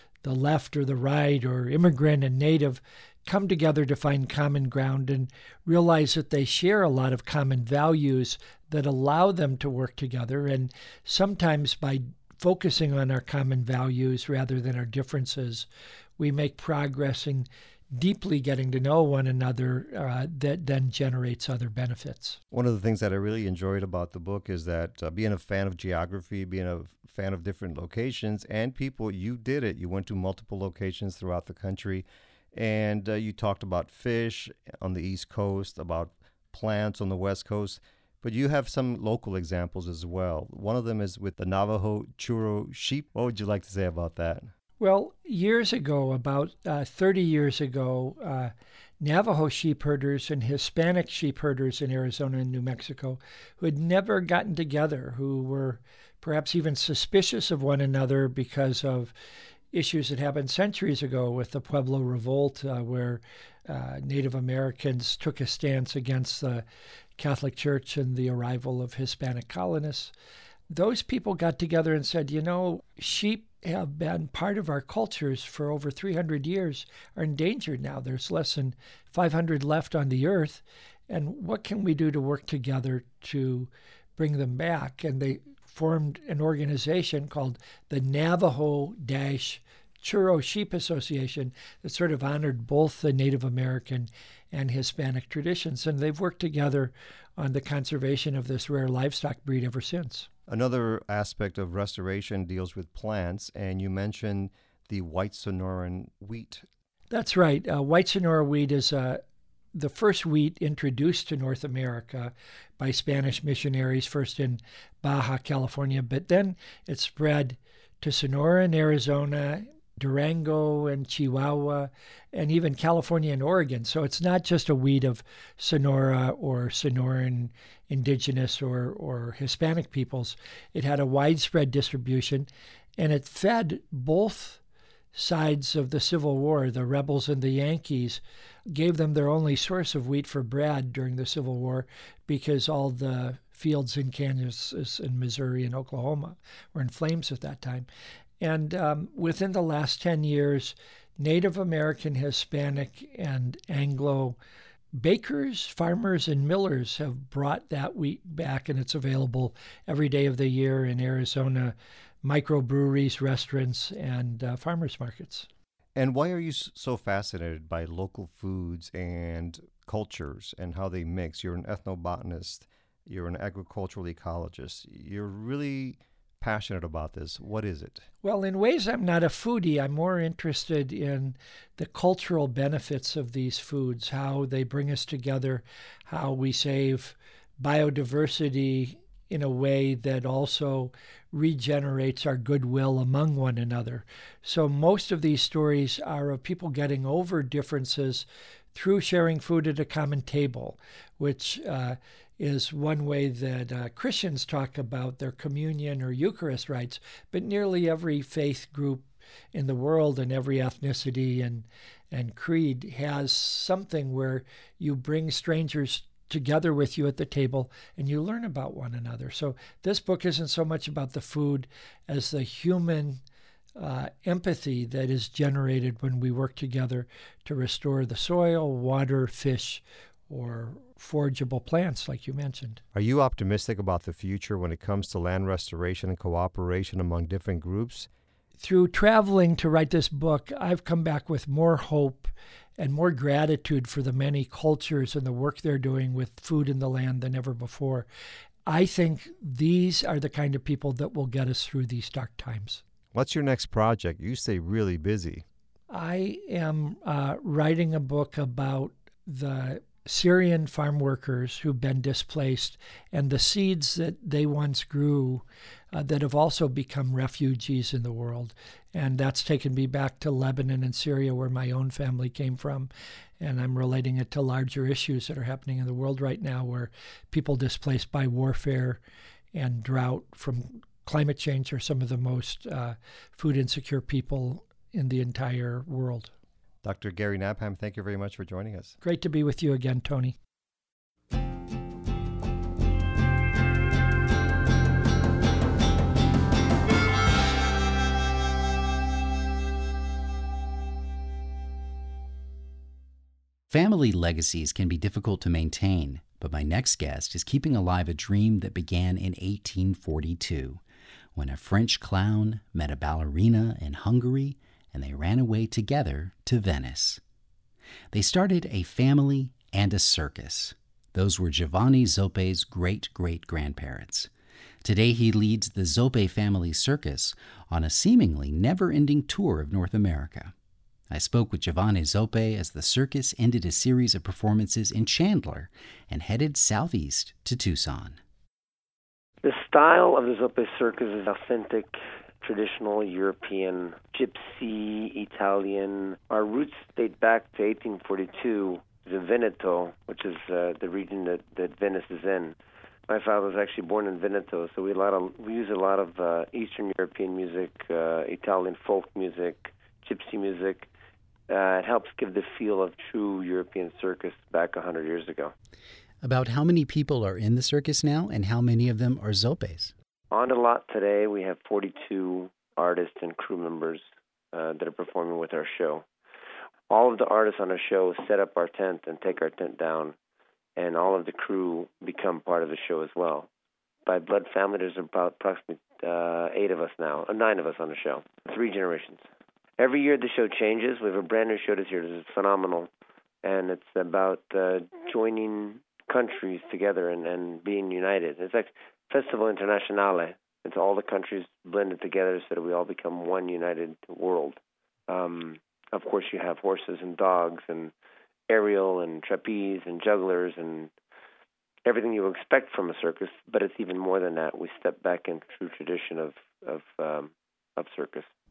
the left or the right or immigrant and native come together to find common ground and realize that they share a lot of common values that allow them to work together. And sometimes by focusing on our common values rather than our differences, we make progress in deeply getting to know one another uh, that then generates other benefits. One of the things that I really enjoyed about the book is that uh, being a fan of geography, being a fan of different locations and people, you did it. You went to multiple locations throughout the country and uh, you talked about fish on the East Coast, about plants on the West Coast. But you have some local examples as well. One of them is with the Navajo Churro sheep. What would you like to say about that? Well, years ago, about uh, 30 years ago, uh, Navajo sheep herders and Hispanic sheep herders in Arizona and New Mexico who had never gotten together, who were perhaps even suspicious of one another because of issues that happened centuries ago with the Pueblo Revolt, uh, where uh, Native Americans took a stance against the Catholic Church and the arrival of Hispanic colonists. Those people got together and said, you know, sheep have been part of our cultures for over 300 years are endangered now. There's less than 500 left on the earth. And what can we do to work together to bring them back? And they formed an organization called the Navajo Dash Churro Sheep Association that sort of honored both the Native American and Hispanic traditions. And they've worked together on the conservation of this rare livestock breed ever since. Another aspect of restoration deals with plants, and you mentioned the white Sonoran wheat. That's right. Uh, white Sonora wheat is uh, the first wheat introduced to North America by Spanish missionaries, first in Baja California, but then it spread to Sonora and Arizona, Durango and Chihuahua, and even California and Oregon. So it's not just a wheat of Sonora or Sonoran indigenous or, or Hispanic peoples. It had a widespread distribution and it fed both sides of the Civil War, the rebels and the Yankees, gave them their only source of wheat for bread during the Civil War because all the fields in Kansas and Missouri and Oklahoma were in flames at that time. And um, within the last 10 years, Native American, Hispanic, and Anglo bakers, farmers, and millers have brought that wheat back, and it's available every day of the year in Arizona microbreweries, restaurants, and uh, farmers markets. And why are you so fascinated by local foods and cultures and how they mix? You're an ethnobotanist, you're an agricultural ecologist. You're really passionate about this. What is it? Well, in ways, I'm not a foodie. I'm more interested in the cultural benefits of these foods, how they bring us together, how we save biodiversity in a way that also regenerates our goodwill among one another. So, most of these stories are of people getting over differences through sharing food at a common table, which uh, is one way that uh, Christians talk about their communion or Eucharist rites, but nearly every faith group in the world and every ethnicity and and creed has something where you bring strangers together with you at the table and you learn about one another. So this book isn't so much about the food as the human uh, empathy that is generated when we work together to restore the soil, water, fish, or forageable plants, like you mentioned. Are you optimistic about the future when it comes to land restoration and cooperation among different groups? Through traveling to write this book, I've come back with more hope and more gratitude for the many cultures and the work they're doing with food in the land than ever before. I think these are the kind of people that will get us through these dark times. What's your next project? You stay really busy. I am uh, writing a book about the Syrian farm workers who've been displaced and the seeds that they once grew uh, that have also become refugees in the world. And that's taken me back to Lebanon and Syria, where my own family came from. And I'm relating it to larger issues that are happening in the world right now, where people displaced by warfare and drought from climate change are some of the most uh, food insecure people in the entire world. Dr. Gary Nabhan, thank you very much for joining us. Great to be with you again, Tony. Family legacies can be difficult to maintain, but my next guest is keeping alive a dream that began in 1842 when a French clown met a ballerina in Hungary and they ran away together to Venice. They started a family and a circus. Those were Giovanni Zoppe's great great grandparents. Today he leads the Zoppe family circus on a seemingly never ending tour of North America. I spoke with Giovanni Zoppe as the circus ended a series of performances in Chandler and headed southeast to Tucson. The style of the Zoppe circus is authentic traditional European, gypsy, Italian. Our roots date back to 1842, the Veneto, which is uh, the region that, that Venice is in. My father was actually born in Veneto, so we a lot of we use a lot of uh, Eastern European music, uh, Italian folk music, gypsy music. Uh, it helps give the feel of true European circus back hundred years ago. About how many people are in the circus now, and how many of them are Zoppes? On the lot today, we have 42 artists and crew members uh, that are performing with our show. All of the artists on our show set up our tent and take our tent down, and all of the crew become part of the show as well. By blood family, there's about approximately uh, eight of us now, uh, nine of us on the show, three generations. Every year the show changes. We have a brand new show this year. Is phenomenal, and it's about uh, joining countries together and, and being united. It's like Festival Internationale. It's all the countries blended together so that we all become one united world. Um, of course, you have horses and dogs and aerial and trapeze and jugglers and everything you expect from a circus, but it's even more than that. We step back in true tradition of of um, of circus.